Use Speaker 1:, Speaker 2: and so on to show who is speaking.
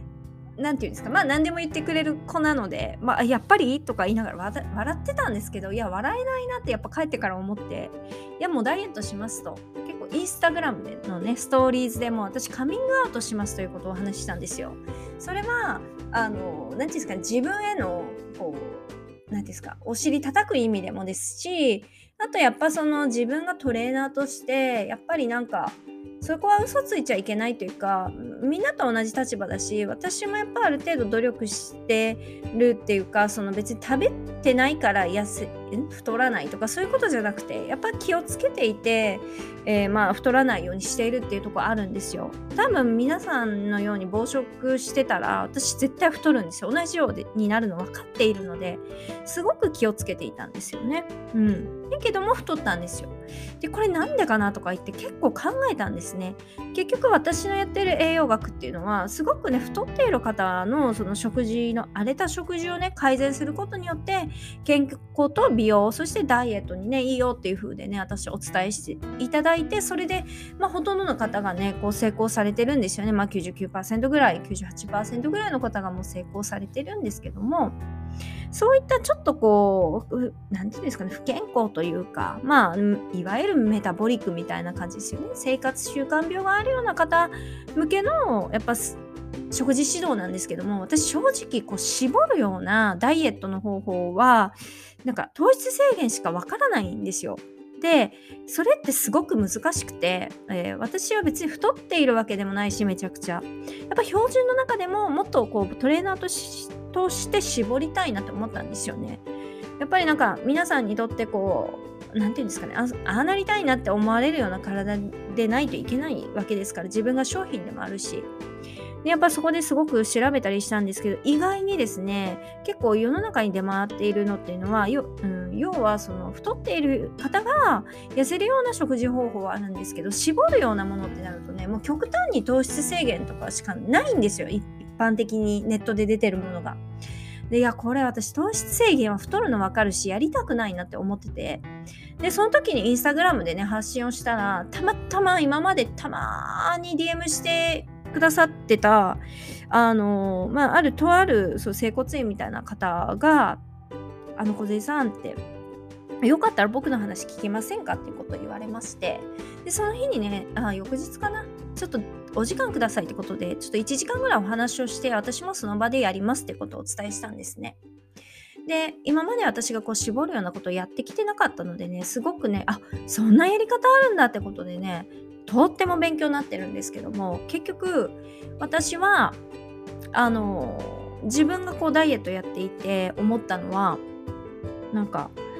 Speaker 1: なんていうんですか、まあ何でも言ってくれる子なので、まあやっぱり？とか言いながら笑ってたんですけど、いや、笑えないなってやっぱ帰ってから思って、いや、もうダイエットしますと。結構インスタグラムでのね、ストーリーズでも私カミングアウトしますということをお話ししたんですよ。それは、あの、何ていうんですか、自分への、こう、何ですかお尻叩く意味でもですしあとやっぱその自分がトレーナーとしてやっぱりなんかそこは嘘ついちゃいけないというかみんなと同じ立場だし私もやっぱある程度努力してるっていうかその別に食べてないから痩せ太らないとかそういうことじゃなくてやっぱ気をつけていて、えー、まあ太らないようにしているっていうとこあるんですよ。多分皆さんのように暴食してたら私絶対太るんですよ。同じようになるの分かっているのですごく気をつけていたんですよね。うん。だけども太ったんですよ。でこれなんでかなとか言って結構考えたんですね。結局私のやってる栄養学っていうのはすごくね太っている方のその食事の荒れた食事をね改善することによって健康と美容そしてダイエットにねいいよっていう風でね私お伝えしていただいてそれでまあほとんどの方がねこう成功されてるんですよね。まあ99%ぐらい98%ぐらいの方がもう成功されてるんですけども。そういったちょっとこう、何て言うんですかね、不健康というか、まあ、いわゆるメタボリックみたいな感じですよね。生活習慣病があるような方向けの、やっぱ食事指導なんですけども私正直こう絞るようなダイエットの方法はなんか糖質制限しかわからないんですよ。でそれってすごく難しくて、えー、私は別に太っているわけでもないしめちゃくちゃやっぱ標準の中でももっとこうトレーナーとしてとして絞りたいなと思ったんですよね。やっぱりなんか皆さんにとってこう何て言うんですかねああなりたいなって思われるような体でないといけないわけですから自分が商品でもあるしでやっぱそこですごく調べたりしたんですけど意外にですね結構世の中に出回っているのっていうのはよ、うん、要はその太っている方が痩せるような食事方法はあるんですけど絞るようなものってなるとねもう極端に糖質制限とかしかないんですよ一般的にネットで出てるものが。でいやこれ私糖質制限は太るの分かるしやりたくないなって思っててでその時にインスタグラムでね発信をしたらたまたま今までたまに DM してくださってた、あの、まあ、あるとあるそう整骨院みたいな方が、あの小杉さんって、よかったら僕の話聞けませんかっていうことを言われまして、で、その日にね、あ翌日かな、ちょっとお時間くださいってことで、ちょっと1時間ぐらいお話をして、私もその場でやりますってことをお伝えしたんですね。で今まで私がこう絞るようなことをやってきてなかったのでねすごくねあそんなやり方あるんだってことでねとっても勉強になってるんですけども結局私はあの自分がこうダイエットやっていて思ったのはなんか